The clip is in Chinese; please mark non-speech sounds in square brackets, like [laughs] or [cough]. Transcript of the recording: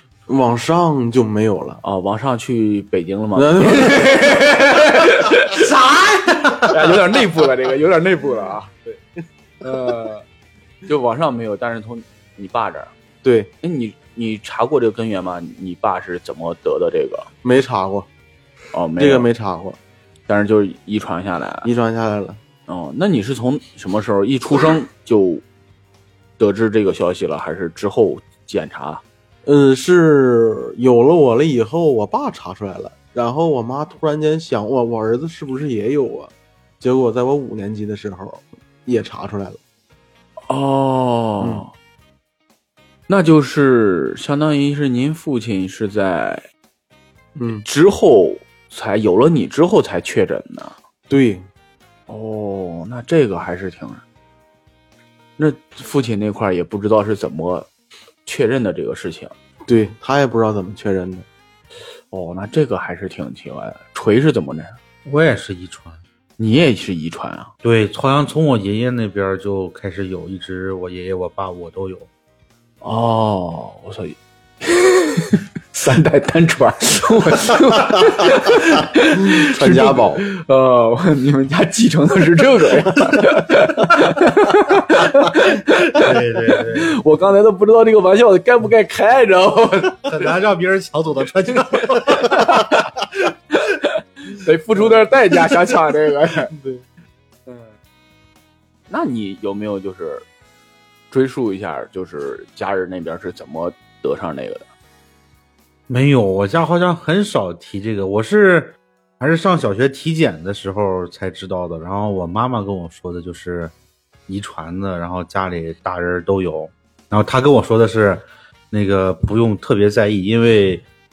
往上就没有了。哦，往上去北京了吗？ [laughs] 哎，有点内部了，这个有点内部了啊。对， [laughs] 呃，就往上没有，但是从你爸这儿， [laughs] 对，哎，你你查过这个根源吗？你你爸是怎么得的这个？没查过，哦，没这有啊个，没查过，但是就是遗传下来了。遗传下来了。哦，那你是从什么时候一出生就得知这个消息了，还是之后检查？嗯，是有了我了以后，我爸查出来了，然后我妈突然间想我，我儿子是不是也有啊？结果在我五年级的时候也查出来了。哦那就是相当于是您父亲是在嗯，之后才有了你之后才确诊的。对，哦，那这个还是挺……那父亲那块儿也不知道是怎么确认的这个事情。对他也不知道怎么确认的。哦，那这个还是挺奇怪的。锤是怎么的？我也是遗传。你也是遗传啊？对，好像从我爷爷那边就开始有，一直我爷爷、我爸我都有。哦，我操！三代单 [laughs] 传，我传家宝，呃，我你们家继承的是这个呀？对对对， [laughs] 我刚才都不知道这个玩笑该不该开，你知道吗？ [laughs] 很难让别人抢走的传家宝。 [laughs] 得付出点代价想抢这个。嗯 [laughs] 嗯对，那你有没有就是追溯一下，就是家人那边是怎么得上那个的？没有，我家好像很少提这个。我是还是上小学体检的时候才知道的，然后我妈妈跟我说的就是遗传的，然后家里大人都有。然后她跟我说的是，那个不用特别在意，因为